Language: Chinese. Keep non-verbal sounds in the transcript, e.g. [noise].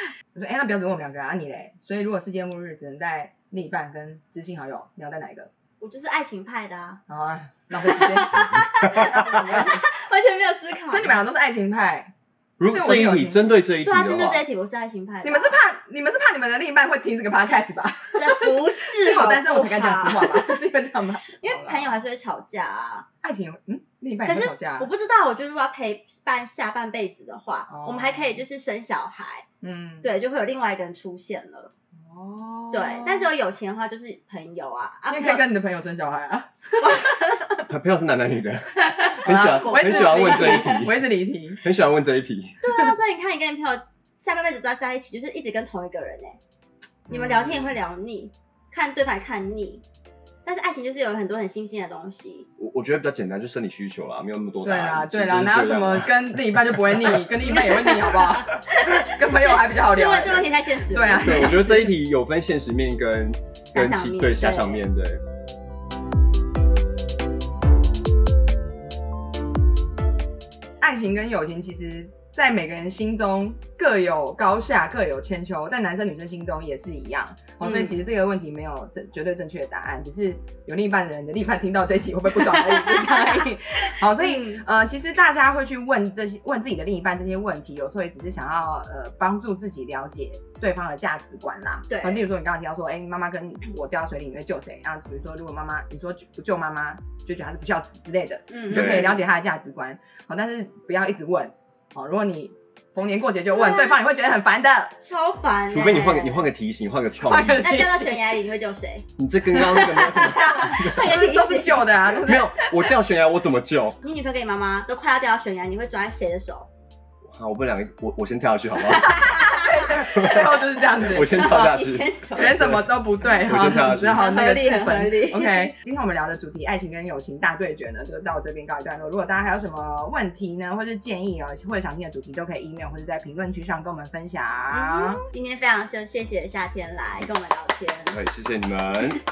我说，哎、那不要只问我们两个啊，你嘞？所以如果世界末日只能带另一半跟知心好友，你要带哪一个？我就是爱情派的啊，好啊，浪费时间。 [laughs] 完全没有思考。所以你们俩都是爱情派，如果这一对我有题听针对这一题对的啊，针对这话一，题我是爱情派的啊。你们是怕你们是怕你们的另一半会听这个 podcast 吧？这啊不是 [laughs] 幸好好单身，我才不敢讲实好话吧？是因为这样吧？ [laughs] 因为朋友好啦还是会吵架啊。爱情，嗯，另一半可也会是吵架我，不知道，我觉得如果要陪伴下半辈子的话，哦我们还可以就是生小孩，嗯，，对，就会有另外一个人出现了。哦，对，但只有友情的话就是朋友啊，啊你朋也可以友跟你的朋友生小孩啊。朋友是男男 [laughs] 女的，很喜欢好啦我一直很喜欢问这 [laughs] 一我题，一直离题。 [laughs] 很喜欢问这一题。对啊，所以你看你跟你朋友下半辈子都要在一起，就是一直跟同一个人哎、你们聊天也会聊嗯腻，看对方也看腻，但是爱情就是有很多很新鲜的东西。我我觉得比较简单，就生理需求啦，没有那么多对答啦，案。对啦，其实哪有就什是这样 [laughs] 么跟另一半就不会腻，跟另一半也会腻，好不 [laughs] 好？跟朋友还比较好这聊问这问欸。题太现实了。对啊，对，我觉得这一题有分现实面跟跟遐想其面对对遐想面对。爱情跟友情其实，在每个人心中各有高下，各有千秋，在男生女生心中也是一样。哦，嗯所以其实这个问题没有正绝对正确的答案，只是有另一半的人，你的另一半听到这一集会不会不爽而已， [laughs] 就是这样而已。好，所以嗯呃，其实大家会去问这些问自己的另一半这些问题，有时候也只是想要呃帮助自己了解对方的价值观啦。对呃例如说你刚刚提到说，哎、妈妈跟我掉到水里，你会救谁？然后比如说，如果妈妈你说不救妈妈，就觉得她是不孝子之类的，嗯你就可以对了解她的价值观。好、但是不要一直问。好、如果你逢年过节就问，对啊对方也会觉得很烦的。超烦、欸。除非你换个你换个题型，换个创换意个，那掉到悬崖里，你会救 [laughs] 谁？你这跟刚刚那个没有什么 [laughs] 换都个是提都是示，救的啊，都是没有。我掉悬崖，我怎么救？你女朋友跟你妈妈都快要掉到悬崖，你会抓谁的手？好，我们两个，我我先跳下去好不好？ [laughs] 最后就是这样子。我先跳下去你。先说选什么都不对我先跳哈，下去只好那个很合理剧很合本。理 OK，今天我们聊的主题爱情跟友情大对决呢，就到这边告一段落。如果大家还有什么问题呢，或是建议哦，或者想听的主题，都可以 email 或者在评论区上跟我们分享。嗯今天非常谢谢谢夏天来跟我们聊天，哎，谢谢你们，